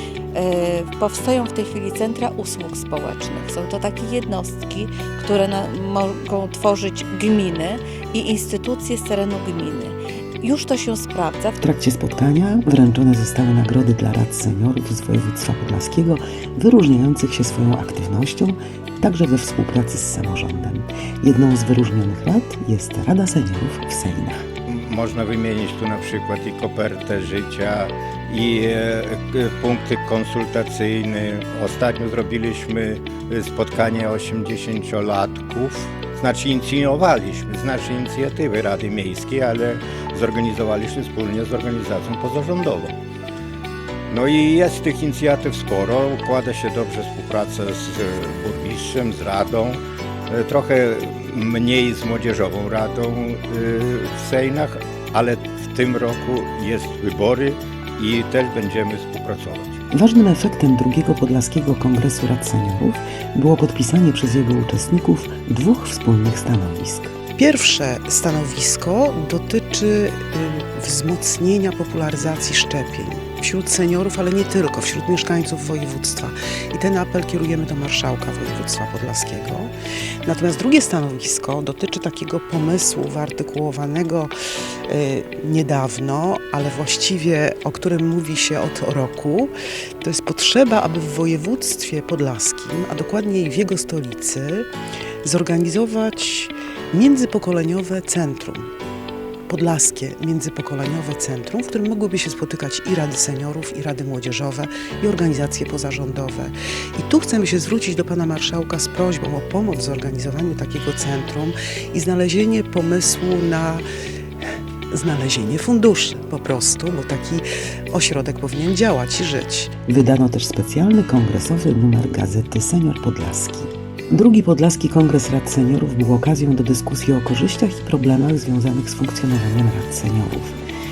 Y, Powstają w tej chwili centra usług społecznych. Są to takie jednostki, które na, mogą tworzyć gminy i instytucje z terenu gminy. Już to się sprawdza. W trakcie spotkania wręczone zostały nagrody dla rad seniorów z województwa podlaskiego, wyróżniających się swoją aktywnością, także we współpracy z samorządem. Jedną z wyróżnionych rad jest Rada Seniorów w Sejnach. Można wymienić tu na przykład i kopertę życia, i e, punkty konsultacyjne. Ostatnio zrobiliśmy e, spotkanie 80-latków. Znaczy inicjowaliśmy z naszej inicjatywy Rady Miejskiej, ale zorganizowaliśmy wspólnie z organizacją pozarządową. No i jest tych inicjatyw sporo, układa się dobrze współpraca z burmistrzem, z radą, e, trochę mniej z młodzieżową radą w Sejnach, ale w tym roku jest wybory i też będziemy współpracować. Ważnym efektem drugiego Podlaskiego Kongresu Rad Seniorów było podpisanie przez jego uczestników dwóch wspólnych stanowisk. Pierwsze stanowisko dotyczy wzmocnienia popularyzacji szczepień wśród seniorów, ale nie tylko, wśród mieszkańców województwa. I ten apel kierujemy do marszałka województwa podlaskiego. Natomiast drugie stanowisko dotyczy takiego pomysłu wyartykułowanego niedawno, ale właściwie o którym mówi się od roku. To jest potrzeba, aby w województwie podlaskim, a dokładniej w jego stolicy, zorganizować międzypokoleniowe centrum. Podlaskie międzypokoleniowe centrum, w którym mogłyby się spotykać i rady seniorów, i rady młodzieżowe, i organizacje pozarządowe. I tu chcemy się zwrócić do pana marszałka z prośbą o pomoc w zorganizowaniu takiego centrum i znalezienie pomysłu na znalezienie funduszy po prostu, bo taki ośrodek powinien działać i żyć. Wydano też specjalny kongresowy numer gazety Senior Podlaski. Drugi Podlaski Kongres Rad Seniorów był okazją do dyskusji o korzyściach i problemach związanych z funkcjonowaniem Rad Seniorów.